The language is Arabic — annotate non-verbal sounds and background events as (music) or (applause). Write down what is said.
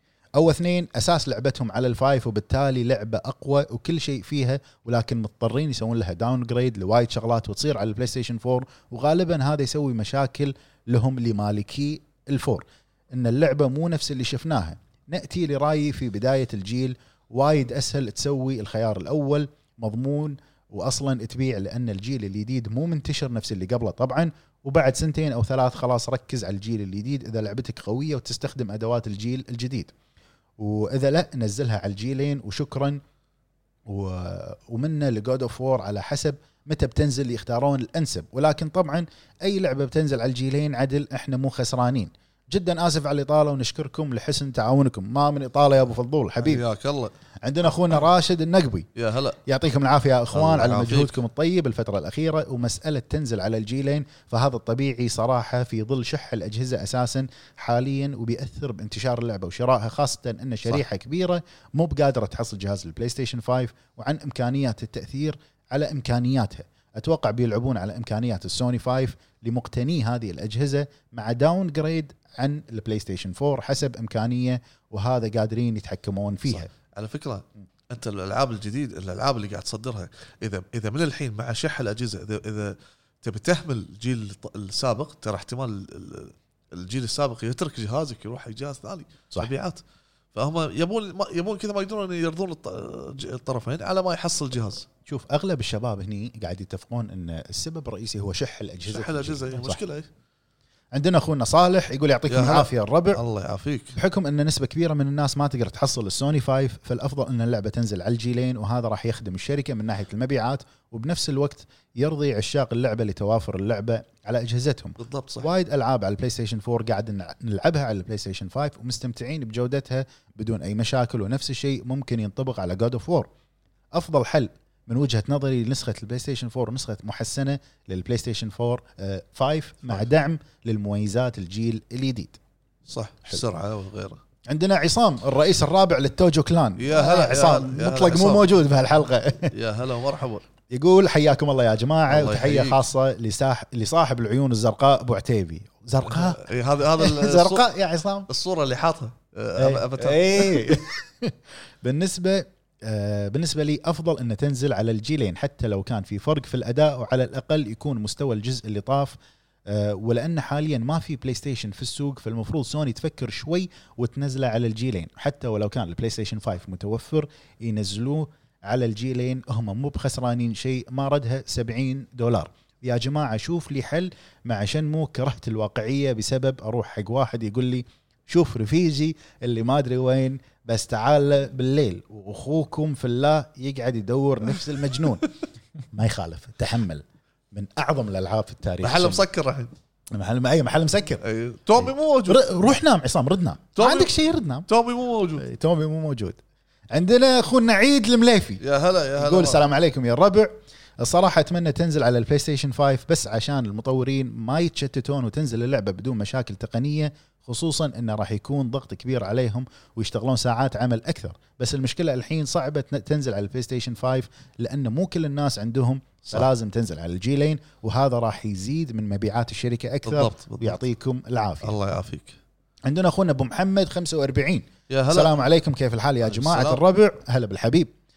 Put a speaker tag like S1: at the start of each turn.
S1: او اثنين اساس لعبتهم على الفايف وبالتالي لعبه اقوى وكل شيء فيها ولكن مضطرين يسوون لها داون جريد لوايد شغلات وتصير على البلاي ستيشن 4 وغالبا هذا يسوي مشاكل لهم لمالكي الفور ان اللعبه مو نفس اللي شفناها ناتي لرايي في بدايه الجيل وايد اسهل تسوي الخيار الاول مضمون واصلا تبيع لان الجيل الجديد مو منتشر نفس اللي قبله طبعا وبعد سنتين او ثلاث خلاص ركز على الجيل الجديد اذا لعبتك قويه وتستخدم ادوات الجيل الجديد واذا لا نزلها على الجيلين وشكرا و... ومنا لجود اوف وور على حسب متى بتنزل يختارون الانسب ولكن طبعا اي لعبه بتنزل على الجيلين عدل احنا مو خسرانين جدا اسف على الاطاله ونشكركم لحسن تعاونكم ما من اطاله يا ابو فضول حبيبي
S2: حياك الله
S1: عندنا اخونا راشد النقبي
S2: يا هلا
S1: يعطيكم العافيه يا اخوان
S2: الله
S1: على
S2: يعافيك.
S1: مجهودكم الطيب الفتره الاخيره ومساله تنزل على الجيلين فهذا الطبيعي صراحه في ظل شح الاجهزه اساسا حاليا وبياثر بانتشار اللعبه وشرائها خاصه ان شريحه صح. كبيره مو بقادره تحصل جهاز البلاي ستيشن 5 وعن امكانيات التاثير على امكانياتها اتوقع بيلعبون على امكانيات السوني 5 لمقتني هذه الاجهزه مع داون جريد عن البلاي ستيشن 4 حسب امكانيه وهذا قادرين يتحكمون فيها صح.
S2: على فكره انت الالعاب الجديد الالعاب اللي قاعد تصدرها اذا اذا من الحين مع شح الاجهزه اذا اذا تبي تحمل الجيل الط- السابق ترى احتمال ال- ال- الجيل السابق يترك جهازك يروح حق جهاز ثاني
S1: صح.
S2: مبيعات فهم يبون ما- يبون كذا ما يقدرون يرضون الط- الج- الطرفين على ما يحصل جهاز
S1: شوف اغلب الشباب هني قاعد يتفقون ان السبب الرئيسي هو شح الاجهزه
S2: شح الاجهزه هي
S1: صح.
S2: مشكله إيه.
S1: عندنا اخونا صالح يقول يعطيكم
S2: يا هلا.
S1: العافيه الربع
S2: الله يعافيك
S1: بحكم ان نسبه كبيره من الناس ما تقدر تحصل السوني 5 فالافضل ان اللعبه تنزل على الجيلين وهذا راح يخدم الشركه من ناحيه المبيعات وبنفس الوقت يرضي عشاق اللعبه لتوافر اللعبه على اجهزتهم
S2: بالضبط صح
S1: وايد العاب على البلاي ستيشن 4 قاعد نلع- نلعبها على البلاي ستيشن 5 ومستمتعين بجودتها بدون اي مشاكل ونفس الشيء ممكن ينطبق على جود اوف وور افضل حل من وجهه نظري لنسخه البلاي ستيشن 4 نسخه محسنه للبلاي ستيشن 4 آه، 5 مع دعم للمميزات الجيل الجديد
S2: صح
S1: حلو.
S2: السرعه وغيره
S1: عندنا عصام الرئيس الرابع للتوجو كلان
S2: يا هلا،
S1: آه،
S2: يا
S1: عصام
S2: هلا، يا هلا،
S1: مطلق مو
S2: عصام.
S1: موجود بهالحلقه
S2: يا هلا ومرحبا
S1: (laughs) يقول حياكم الله يا جماعه
S2: الله
S1: وتحيه
S2: يحييك.
S1: خاصه لساح... لصاحب العيون الزرقاء ابو عتيبي
S2: (laughs)
S1: زرقاء
S2: إيه، هذا هذا ال- الصو-
S1: زرقاء يا عصام
S2: الصوره اللي حاطها آه،
S1: أي-
S2: أفاتار.
S1: أي. بالنسبه إيه. آه، بالنسبه لي افضل ان تنزل على الجيلين حتى لو كان في فرق في الاداء وعلى الاقل يكون مستوى الجزء اللي طاف آه، ولان حاليا ما في بلاي ستيشن في السوق فالمفروض سوني تفكر شوي وتنزله على الجيلين حتى ولو كان البلاي ستيشن 5 متوفر ينزلوه على الجيلين هم مو بخسرانين شيء ما ردها 70 دولار يا جماعه شوف لي حل مع شنمو كرهت الواقعيه بسبب اروح حق واحد يقول لي شوف رفيجي اللي ما ادري وين بس تعال له بالليل واخوكم في الله يقعد يدور نفس
S2: (laughs)
S1: المجنون ما يخالف تحمل من اعظم الالعاب في التاريخ
S2: محل مسكر الحين
S1: محل اي محل مسكر
S2: أي، تومي مو موجود
S1: ر- روح نام عصام رد نام ما
S2: تومي-
S1: عندك شيء رد نام
S2: تومي مو موجود
S1: إي، تومي مو موجود عندنا اخونا عيد المليفي
S2: يا هلا يا هلا
S1: يقول السلام عليكم يا الربع الصراحة أتمنى تنزل على البلاي ستيشن 5 بس عشان المطورين ما يتشتتون وتنزل اللعبة بدون مشاكل تقنية خصوصا انه راح يكون ضغط كبير عليهم ويشتغلون ساعات عمل اكثر بس المشكله الحين صعبه تن- تنزل على البلاي ستيشن 5 لان مو كل الناس عندهم
S2: صح.
S1: فلازم تنزل على الجيلين وهذا راح يزيد من مبيعات الشركه اكثر
S2: بالضبط، بالضبط.
S1: ويعطيكم العافيه
S2: الله يعافيك
S1: عندنا اخونا ابو محمد 45
S2: يا هلا
S1: السلام عليكم كيف الحال يا جماعة
S2: السلام.
S1: الربع هلا بالحبيب